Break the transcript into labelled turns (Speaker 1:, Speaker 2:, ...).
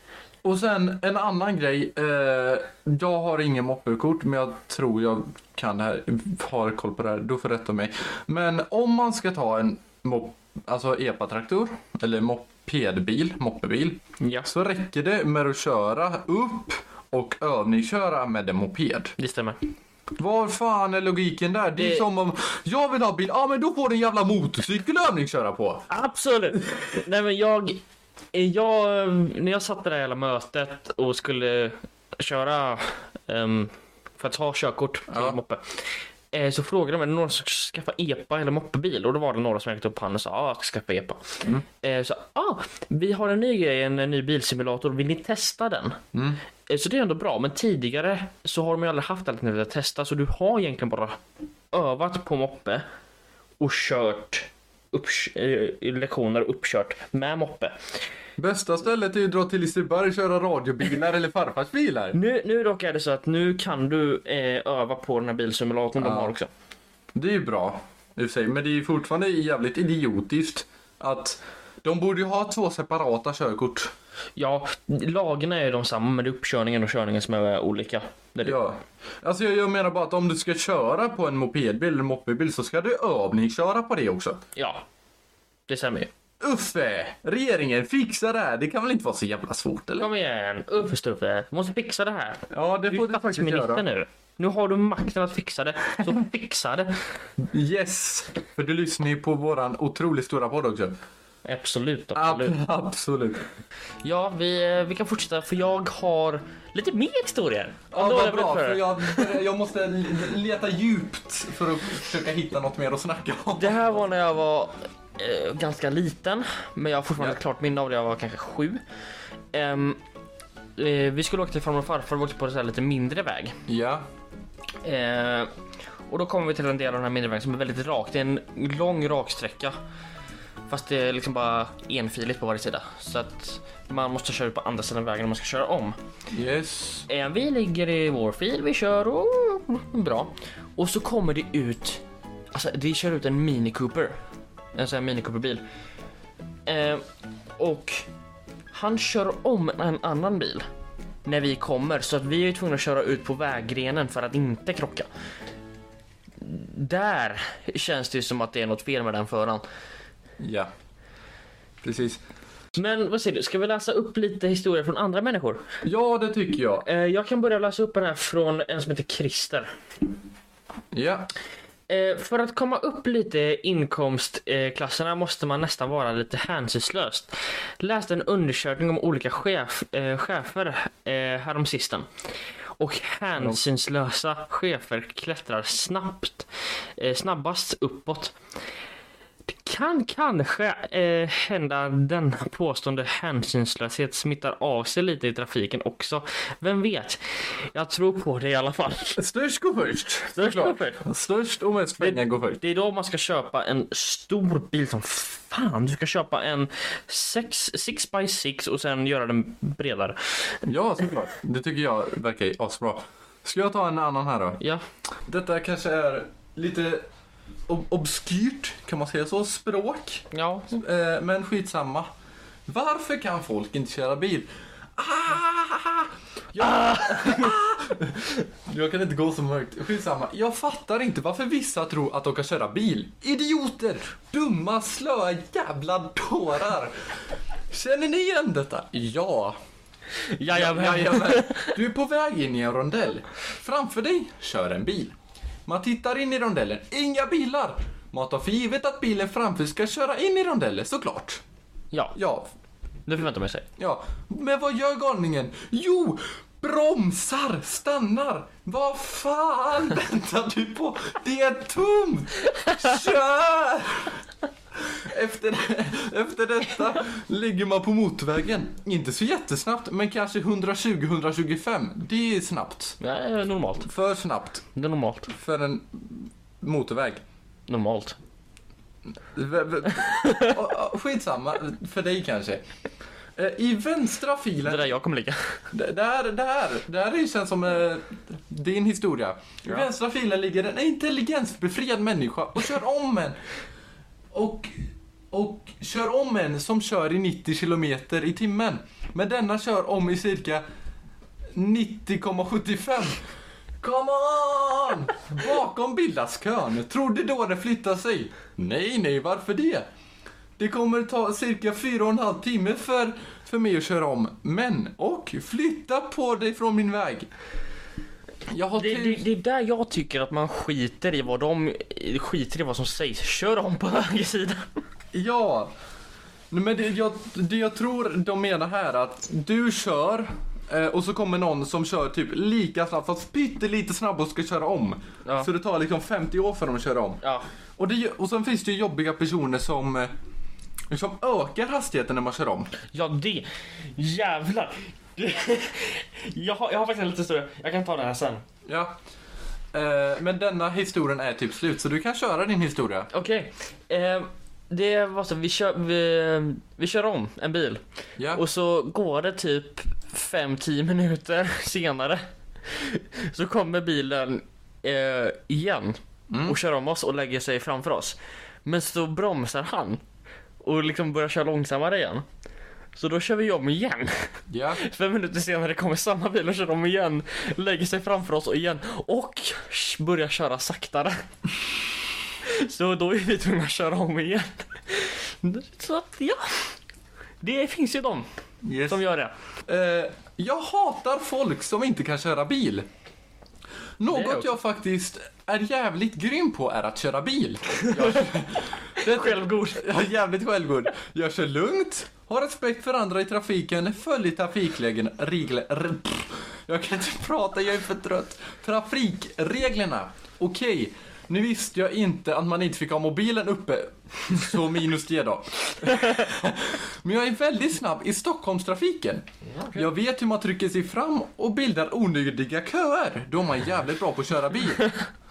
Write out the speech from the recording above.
Speaker 1: Och sen en annan grej. Eh, jag har ingen moppekort men jag tror jag kan det här. Har koll på det här. Du får rätta mig. Men om man ska ta en mop, alltså EPA-traktor eller mopedbil, moppebil.
Speaker 2: ja,
Speaker 1: Så räcker det med att köra upp och övningsköra med en moped.
Speaker 2: det stämmer.
Speaker 1: Var fan är logiken där? Det är
Speaker 2: Det-
Speaker 1: som om jag vill ha bil, ja men då får du en jävla motorcykel övningsköra på.
Speaker 2: Absolut! Nej men jag, jag, när jag satt det här hela mötet och skulle köra ehm, för att ta körkort till
Speaker 1: Ja.
Speaker 2: moppe. Eh, Så frågade de mig, någon som ska skaffa EPA eller moppebil? Och då var det några som räckte upp handen och sa, ja jag ska skaffa EPA. Eh, Så, ah, vi har en ny grej, en, ny bilsimulator, vill ni testa den? Eh, Så det är ändå bra, men tidigare så har de ju aldrig haft alternativet att testa, så du har egentligen bara övat på moppe och kört upp, lektioner uppkört med moppe.
Speaker 1: Bästa stället är ju att dra till Liseberg och köra radiobilar eller farfars bilar.
Speaker 2: Nu, nu dock är det så att nu kan du eh, öva på den här bilsimulatorn de
Speaker 1: Ja.
Speaker 2: har också.
Speaker 1: Det är ju bra i och för sig, men det är ju fortfarande jävligt idiotiskt att de borde ju ha två separata körkort.
Speaker 2: Ja, lagarna är ju de samma men det är uppkörningen och körningen som är olika. Det är det.
Speaker 1: Ja. Alltså jag, jag menar bara att om du ska köra på en mopedbil eller moppebil så ska du övningsköra på det också.
Speaker 2: ja, det stämmer ju.
Speaker 1: Uffe! Regeringen, fixa det här. Det kan väl inte vara så jävla svårt eller?
Speaker 2: Kom igen, Uffe Stuffe, du måste fixa det här.
Speaker 1: Ja, det
Speaker 2: Du
Speaker 1: får
Speaker 2: är
Speaker 1: du faktiskt göra.
Speaker 2: nu. Nu har du makten att fixa det, så fixa det.
Speaker 1: Yes! För du lyssnar ju på våran otroligt stora podd också.
Speaker 2: Absolut, absolut.
Speaker 1: Ab- absolut.
Speaker 2: Ja, vi, eh, vi kan fortsätta för jag har lite mer historier.
Speaker 1: Ja,
Speaker 2: du
Speaker 1: vad bra,
Speaker 2: för
Speaker 1: jag, jag måste leta djupt för att försöka hitta något mer att snacka om.
Speaker 2: Det här var när jag var eh, ganska liten, men jag har fortfarande
Speaker 1: Ja.
Speaker 2: ett klart minne av det. Jag var kanske sju. Ehm, eh, vi skulle åka till farmor och farfar och åkte på en lite mindre väg.
Speaker 1: Ja.
Speaker 2: Eh, och då kommer vi till en del av den här mindre vägen som är väldigt rak. Det är en lång raksträcka. Fast det är liksom bara enfiligt på varje sida. Så att man måste köra ut på andra sidan vägen om man ska köra om.
Speaker 1: Yes.
Speaker 2: Eh, Vi ligger i vår fil, vi kör och bra. Och så kommer det ut, alltså det kör ut en Mini Cooper. En sån här Mini Cooper bil. Eh, och han kör om en annan bil när vi kommer så att vi är tvungna att köra ut på vägrenen för att inte krocka. Där känns det ju som att det är något fel med den föraren.
Speaker 1: Ja. Precis.
Speaker 2: Men vad säger du, ska vi läsa upp lite historier från andra människor?
Speaker 1: Ja, det tycker jag.
Speaker 2: Eh, Jag kan börja läsa upp den här från en som heter Christer.
Speaker 1: Ja.
Speaker 2: Eh, för att komma upp lite i inkomstklasserna måste man nästan vara lite hänsynslös. Läste en undersökning om olika chef, eh, chefer eh, häromsisten. Och hänsynslösa chefer klättrar snabbt, eh, snabbast uppåt. Det kan kanske eh, hända denna påstående hänsynslöshet smittar av sig lite i trafiken också. Vem vet? Jag tror på det i alla fall.
Speaker 1: Störst går först.
Speaker 2: Störst går först.
Speaker 1: Störst och mest pengar går först.
Speaker 2: Det är då man ska köpa en stor bil som fan. Du ska köpa en 6 by 6 och sen göra den bredare.
Speaker 1: Ja, såklart. Det tycker jag verkar asbra. Ska jag ta en annan här då?
Speaker 2: Ja,
Speaker 1: Detta kanske är lite ob- obskyrt, kan man säga så, språk.
Speaker 2: ja.
Speaker 1: Eh, men skitsamma. Varför kan folk inte köra bil? Ah! Jag, jag kan inte gå så mörkt. Skitsamma. Jag fattar inte varför vissa tror att de kan köra bil. Idioter! Dumma, slöa jävla dårar. Känner ni igen detta? Ja.
Speaker 2: Jajamän.
Speaker 1: Jajamän. Du är på väg in i en rondell. Framför dig kör en bil. Man tittar in i rondellen. Inga bilar! Man tar för givet att bilen framför ska köra in i rondellen, såklart.
Speaker 2: Ja,
Speaker 1: Ja,
Speaker 2: det förväntar man sig.
Speaker 1: ja. Men vad gör galningen? Jo, bromsar, stannar. Vad fan väntar du på? Det är tomt! Kör! Efter, efter detta ligger man på motorvägen. Inte så jättesnabbt, men kanske 120-125. Det är snabbt.
Speaker 2: Ja, det är normalt.
Speaker 1: För snabbt
Speaker 2: Det är normalt.
Speaker 1: för en motorväg.
Speaker 2: Normalt.
Speaker 1: Skitsamma, för dig kanske. Eh, I vänstra
Speaker 2: Det
Speaker 1: filen
Speaker 2: där jag kommer ligga.
Speaker 1: Det det här, det här, det här är ju känns som eh, din historia. I vänstra filen ligger en intelligensbefriad människa och kör om en. Och, och kör om en som kör i 90 kilometer i timmen. Men denna kör om i cirka 90,75. Come on! Bakom bildas kön. Tror du då det flyttar sig? Nej, nej, varför det? Det kommer ta cirka fyra och en halv timme för, för mig att köra om. Men, och flytta på dig från min väg.
Speaker 2: Det,
Speaker 1: tur.
Speaker 2: det, det är där jag tycker att man skiter i vad de skiter i vad som sägs. Kör om på höger sida.
Speaker 1: Ja. Men det jag, det jag tror de menar här är att du kör eh, och så kommer någon som kör typ lika snabbt fast pyttelite snabbare och ska köra om.
Speaker 2: Ja.
Speaker 1: Så det tar liksom 50 år för dem att köra om.
Speaker 2: Ja.
Speaker 1: Och, det, och sen finns det ju jobbiga personer som, eh, som ökar hastigheten när man kör om.
Speaker 2: Ja, det. Jävlar. Jag har, jag har faktiskt en liten historia. Jag kan ta den här sen.
Speaker 1: Ja. Eh, men denna historien är typ slut så du kan köra din historia.
Speaker 2: Okej. Eh, det var så, vi kör, vi, vi kör om en bil.
Speaker 1: Ja.
Speaker 2: Och så går det typ 5-10 minuter senare. Så kommer bilen eh, igen och kör om oss och lägger sig framför oss. Men så bromsar han och liksom börjar köra långsammare igen. Så då kör vi om igen.
Speaker 1: ja.
Speaker 2: Fem minuter senare kommer samma bil och kör om igen, lägger sig framför oss och igen och börjar köra saktare. Så då är vi tvungna att köra om igen. Så att ja, det finns ju de
Speaker 1: Yes.
Speaker 2: som gör det.
Speaker 1: Eh, jag hatar folk som inte kan köra bil. Något jag faktiskt är jävligt grym på är att köra bil. Jag, det,
Speaker 2: Självgod.
Speaker 1: är jävligt självgod. Jag kör lugnt, har respekt för andra i trafiken, följer trafikreglerna. Regler, jag kan inte prata, jag är för trött. Trafikreglerna. Okej, nu visste jag inte att man inte fick ha mobilen uppe. Så minus det då. Men jag är väldigt snabb i Stockholmstrafiken. Jag vet hur man trycker sig fram och bildar onödiga köer. Då är man jävligt bra på att köra bil.